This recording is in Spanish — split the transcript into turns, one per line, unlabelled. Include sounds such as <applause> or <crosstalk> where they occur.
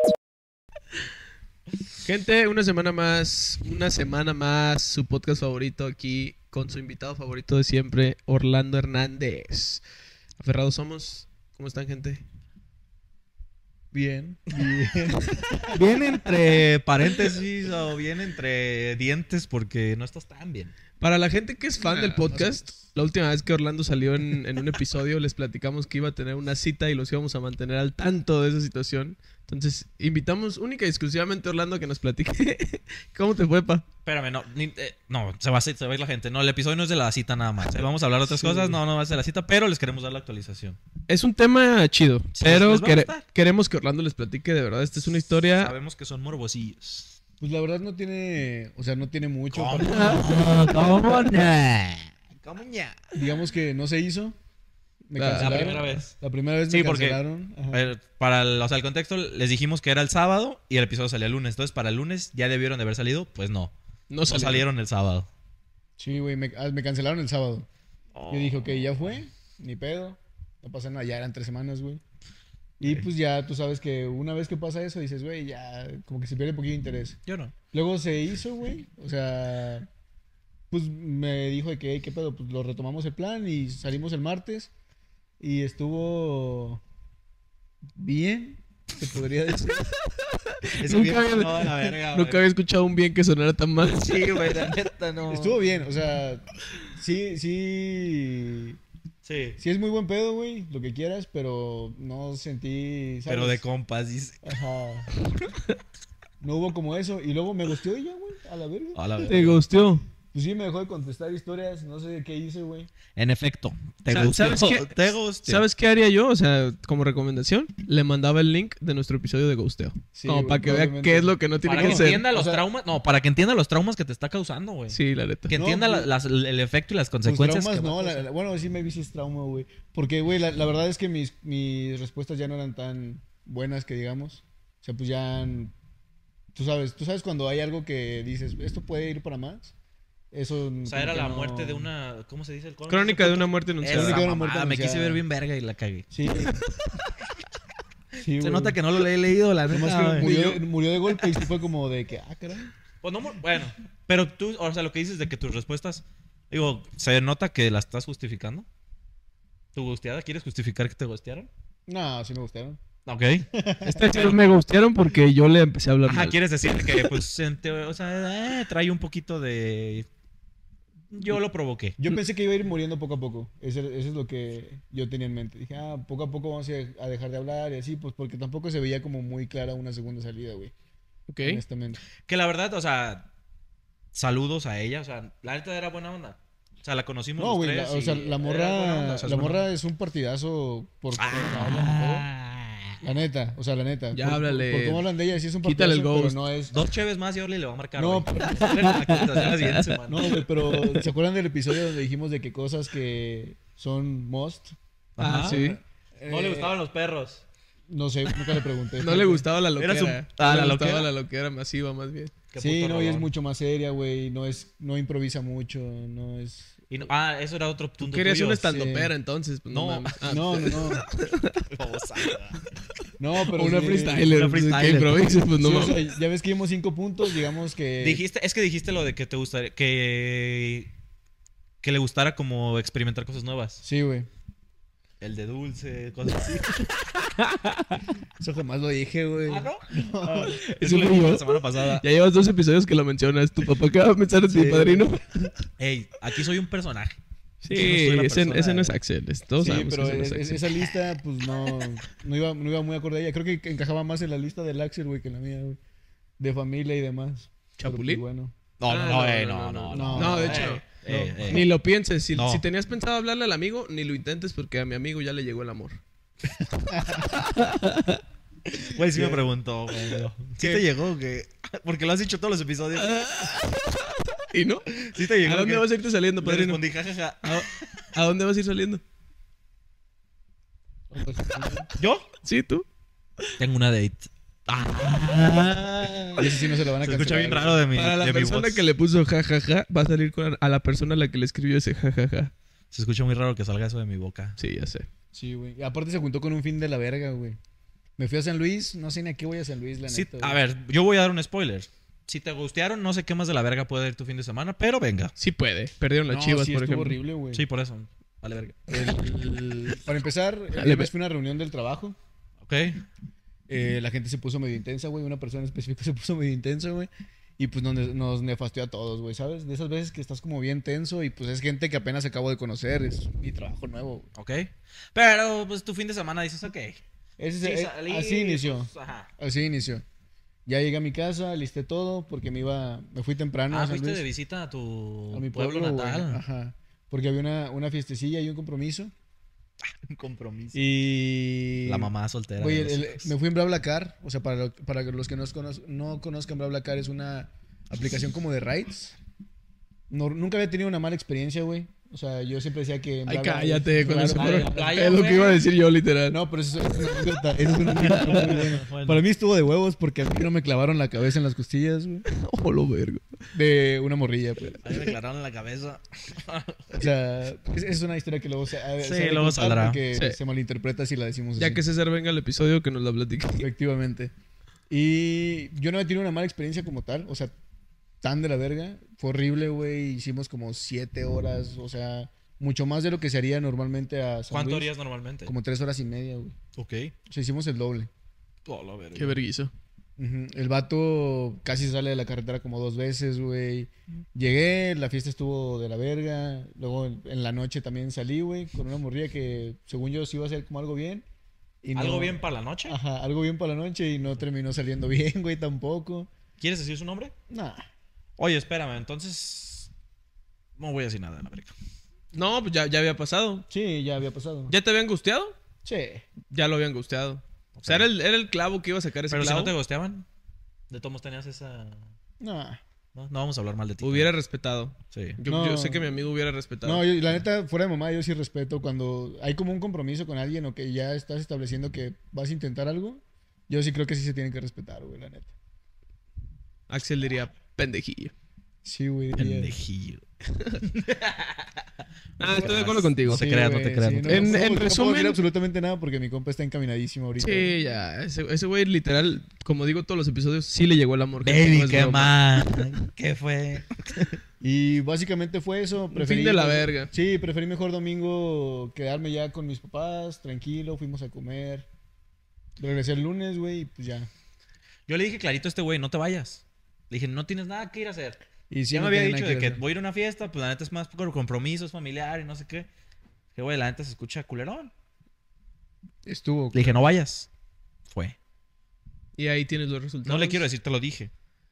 Gente, una semana más, una semana más, su podcast favorito aquí con su invitado favorito de siempre, Orlando Hernández. Aferrados somos. ¿Cómo están, gente?
Bien, bien. bien entre paréntesis o bien entre dientes porque no estás tan bien.
Para la gente que es fan
Nah,
del
más o
podcast,
menos.
la última vez que Orlando salió en, en un episodio les platicamos que iba a tener una cita y los íbamos a mantener al tanto de esa situación. Entonces, invitamos única y exclusivamente a Orlando a que nos platique <laughs> cómo te fue, pa.
Espérame, no, ni- eh, no se, va a, se va a ir la gente. No, el episodio no es de la cita nada más. eh. Vamos a hablar de otras
Sí.
cosas. No, no va a ser la cita, pero les queremos dar la actualización.
Es un tema chido,
Sí,
pero
les va a
quere-
gustar.
queremos que Orlando les platique de verdad. Esta es una historia
Sabemos que son morbosillos.
Pues la verdad no tiene, o sea, no tiene mucho.
¿Cómo?
¿Cómo no?
¿Cómo ya?
Digamos que no se hizo. Me
La- la
La
cancelaron.
primera vez.
La primera vez me
Sí, porque-
cancelaron. Ajá.
Eh, Para el, o sea, el contexto, les dijimos que era el sábado y el episodio salía el lunes. Entonces, para el lunes ya debieron de haber salido. Pues no.
No
No
salieron.
salieron el sábado.
Sí, güey, me, ah, me cancelaron el sábado.
Oh.
Yo dije, ok, ya fue, ni pedo. No pasa nada, ya eran tres semanas, güey. Y pues ya tú sabes que una vez que pasa eso, dices, güey, ya como que se pierde un poquito de interés.
Yo no.
Luego se hizo, güey. O sea, pues me dijo de que, "Ey, ¿qué pedo? Pues lo retomamos el plan y salimos el martes. Y estuvo bien, se podría decir.
Ese
Nunca
viejo-
había-
no, la verga,
Nunca había escuchado un bien que sonara tan mal.
Sí, güey, la neta, <laughs> no.
estuvo bien, o sea, sí, sí.
Sí.
Sí es muy buen pedo, güey, lo que quieras, pero no sentí... ¿sabes?
Pero de compas, dice.
Ajá. No hubo como eso. Y luego me gustó ella, güey, a la verga.
A la verga.
Te gusteó.
Pues sí, me dejó de contestar historias, no sé qué hice, güey.
En efecto.
Sa-
Te gusta.
¿sabes qué?
Te gusta.
¿Sabes qué haría yo? O sea, como recomendación, le mandaba el link de nuestro episodio de Gusteo.
Sí,
como
güey,
para que vea
probablemente.
qué es lo que no tiene
Para
que
que
hacer.
entienda los
O sea-
traumas. No, para que entienda los traumas que te está causando, güey.
Sí, la neta.
Que
No,
entienda la-
güey.
las- el efecto y las
Pues
consecuencias.
traumas
que va
no,
a
la-
causar.
la- bueno, sí me vi es trauma, güey. Porque, güey, la, la verdad es que mis, mis respuestas ya no eran tan buenas que digamos. O sea, pues ya... n- Tú sabes, tú sabes cuando hay algo que dices, esto puede ir para más. Eso...
O sea, era la muerte de una. ¿Cómo se dice el
Crónica de una muerte anunciada.
Esa
Crónica de una
mamada,
muerte
me quise
anunciada.
ver bien verga y la cagué. <laughs>
Sí. Sí,
Se
güey.
nota que no lo he leído, la
Nomás
neta.
que
güey.
murió, murió de golpe y sí fue como de que, ah, caray.
Pues no, mu- bueno, pero tú, o sea, lo que dices de que tus respuestas, digo, se nota que la estás justificando. ¿Tu gusteada? ¿Quieres justificar que te gustearon?
No, sí me gustaron.
Ok.
Estas chicas Este me gustearon porque yo le empecé a hablar
Ajá,
mal.
quieres decir que, pues, en teo- o sea, eh, trae un poquito de. Yo lo provoqué.
Yo pensé que iba a ir muriendo poco a poco. Ese- Eso, es lo que yo tenía en mente. Dije, ah, poco a poco vamos a de- a dejar de hablar y así, pues porque tampoco se veía como muy clara una segunda salida, güey.
Ok.
Honestamente.
Que la verdad, o sea, saludos a ella, o sea, la neta era buena onda. O sea, la conocimos.
No,
los
güey, la-
tres
o
y
sea, la
era buena onda,
morra,
o sea, es
la
buena
morra
onda.
es un partidazo por
Ah.
cómo hablan y todo. La neta, o sea, la neta.
Ya
por,
háblale.
Por cómo hablan de ella, sí es un partidazo,
Quítale el
pero
ghost.
no es...
Dos cheves más y Orly le va a marcar.
No, <laughs>
güey. La quitación es bien, su mano.
No, güey, pero ¿se acuerdan del episodio donde dijimos de que cosas que son must?
Ah,
Ajá.
sí.
No le
Eh,
gustaban los perros.
No sé, nunca le pregunté.
No le gustaba la loquera.
Era su-
No
Ah,
le
la
gustaba
loquera.
la loquera masiva, más bien.
Qué
Sí,
puto
no, y es
rolón.
mucho más seria, güey. No es, no improvisa mucho, no es.
Y no- ah, eso era otro punto.
Querías
tuyo.
una
<laughs>
estandopera, entonces. Pues, no.
No.
mames. Ah,
No, no, no.
Babosada.
<laughs>
No, pero.
o una
sí-
freestyler.
Una
pues, Que
freestyler.
improvise, pues no
sí, o
mames.
sea, ya ves que dimos cinco puntos, digamos que.
Dijiste, es que dijiste lo de que te gustaría, que, que le gustara como experimentar cosas nuevas.
Sí, güey.
El de dulce, cosas así.
Eso jamás lo dije, güey.
¿Ah, <laughs> no?
Eso
Eso lo
fui
dije
yo.
la semana pasada.
Ya llevas dos episodios que lo mencionas. Tu papá que va a pensar en tu padrino.
Ey, aquí soy un personaje.
<laughs> Sí,
Yo no soy la
ese,
persona,
ese no es
güey.
Axel. es- Todos
sí,
sabemos
pero
que ese no es
es- es-
Axel.
esa lista, pues no, no, iba, no iba muy acorde a ella. Creo que encajaba más en la lista del Axel, güey, que en la mía, güey. De familia y demás. Pero, pues,
¿Chapulín?
Bueno.
No,
Ah,
no,
no,
no, ey,
no, no,
no, no, Eh, no.
no.
No, de
Ey,
hecho,
ey, ey.
Ni lo pienses. Si,
No.
si tenías pensado hablarle al amigo, ni lo intentes porque a mi amigo ya le llegó el amor. <laughs>
Güey, <laughs> sí me preguntó, güey. ¿Sí te llegó que <laughs> Porque lo has dicho todos los episodios.
¿Y no?
<laughs> Sí te llegó
¿A dónde
que-
vas a irte saliendo,
Le
padrino?
respondí, jajaja.
¿A, a dónde vas a ir saliendo?
¿Yo? Ah.
¿Sí, tú?
Tengo una date. <laughs>
Y eso sí no se lo van a
Ah. Se
cancelar.
escucha bien
güey.
raro de mi,
Para la
de mi
persona
voz.
que le puso jajaja, va a salir con a la persona a la que le escribió ese jajaja.
Se escucha muy raro que salga eso de mi boca.
Sí, ya sé.
Sí, güey. Y aparte se juntó con un fin de la verga, güey. Me fui a San Luis, no sé ni a qué voy a San Luis, la
Sí,
neta.
a
güey.
ver, yo voy a dar un spoiler. Si te gustearon, no sé qué más de la verga puede ir tu fin de semana, pero venga.
Sí puede. Perdieron las
No,
chivas,
sí,
por ejemplo.
estuvo horrible, güey.
Sí, por eso. Vale, verga.
El- el- para empezar, el
<laughs> Dale, ve.
viernes fue una reunión del trabajo.
Ok.
Eh, la gente se puso medio intensa, güey. Una persona específica <laughs> se puso medio intensa, güey. Y pues nos, nos nefasteó a todos, güey, ¿sabes? De esas veces que estás como bien tenso y pues es gente que apenas acabo de conocer. Es mi trabajo nuevo, güey.
Ok. Pero, pues, tu fin de semana dices, ok.
Ese es-
Sí,
eh,
salí,
así inició.
pues, ajá.
Así inició. Ya llegué a mi casa, listé todo porque me iba... Me fui temprano.
Ah,
a San
fuiste
Luis,
de visita a tu
a mi
pueblo,
pueblo, güey.
natal.
Ajá. Porque había una, una fiestecilla y un compromiso.
<laughs> Un compromiso.
Y...
La mamá soltera.
Güey,
de los
el- el-
hijos.
me fui en BlaBlaCar. O sea, para, lo- para los que no, conoz- no conozcan, BlaBlaCar es una aplicación como de rides. No- nunca había tenido una mala experiencia, güey. O sea, yo siempre decía que... en
Ay,
BlaBlaCar-
cállate con
Claro,
eso.
la
pero-
playa,
es lo que
güey.
iba a decir yo, literal.
<laughs> No, pero eso es una anécdota. eso es una anécdota muy buena.
<laughs> Bueno.
Para mí estuvo de huevos porque a mí no me clavaron la cabeza en las costillas, güey.
Oh, lo vergo.
De una morrilla, pues.
Ahí me clavaron la cabeza.
O sea, es, es una historia que luego se... a-
Sí,
se ha de
luego
contar
saldrá.
Porque
Sí.
se malinterpreta si la decimos
pues Ya
así.
que César venga al episodio, que nos la platique.
Efectivamente. Y yo no había tenido una mala experiencia como tal, o sea, tan de la verga. Fue horrible, güey. Hicimos como siete horas, o sea, mucho más de lo que se haría normalmente a San
¿Cuánto
Luis.
harías normalmente?
Como tres horas y media, güey.
Ok.
O sea, hicimos el doble.
Oh, la verga.
Qué verguizo.
Ujú. El vato casi sale de la carretera como dos veces, güey. Llegué, la fiesta estuvo de la verga. Luego en, en la noche también salí, güey, con una morrilla que según yo sí iba a ser como algo bien. y no-
¿Algo bien para la noche?
Ajá, algo bien para la noche y no terminó saliendo <laughs> bien, güey, tampoco.
¿Quieres decir su nombre?
Nah.
Oye, espérame, entonces. No voy a decir nada en América.
No, pues ya, ya había pasado.
Sí, ya había pasado.
¿Ya te habían gusteado?
Sí.
Ya lo habían gusteado. O sea, era el, era el clavo que iba a sacar ese
Pero si no
clavo.
te gosteaban, de todos modos tenías esa.
Nah.
No, no vamos a hablar mal de ti.
Hubiera respetado.
Sí.
Yo,
No.
yo sé que mi amigo hubiera respetado.
No, yo- la neta, fuera de mamá, yo sí respeto cuando hay como un compromiso con alguien o que ya estás estableciendo que vas a intentar algo. Yo sí creo que sí se tiene que respetar, güey, la neta.
Axel diría pendejillo.
Sí, güey. diría-
Pendejillo.
Ah, estoy de acuerdo contigo.
No
Sí,
te creas, no
güey,
te creas,
sí,
no te
no,
creas. En-
no
en
puedo- no puedo decir
resumen-
absolutamente nada porque mi compa está encaminadísimo ahorita.
ya. Ese ese güey, literal, como digo todos los episodios, sí le llegó el amor. que
Baby,
no es
qué
broma.
más.
<laughs>
¿Qué fue?
Y básicamente fue eso. Preferí,
fin de la verga.
Sí, preferí mejor domingo quedarme ya con mis papás, tranquilo, fuimos a comer. Regresé el lunes, güey, y pues ya.
Yo le dije clarito a este güey, no te vayas. Le dije, no tienes nada que ir a hacer.
Y sí,
ya
no
me había
tenía
dicho
nada
de que
hacer.
voy a ir a una fiesta, pues la neta es más por compromisos familiar y no sé qué. Que güey, la neta se escucha culerón.
Estuvo.
Le dije, no vayas. Fue.
Y ahí tienes los resultados.
No le quiero decir, te lo dije.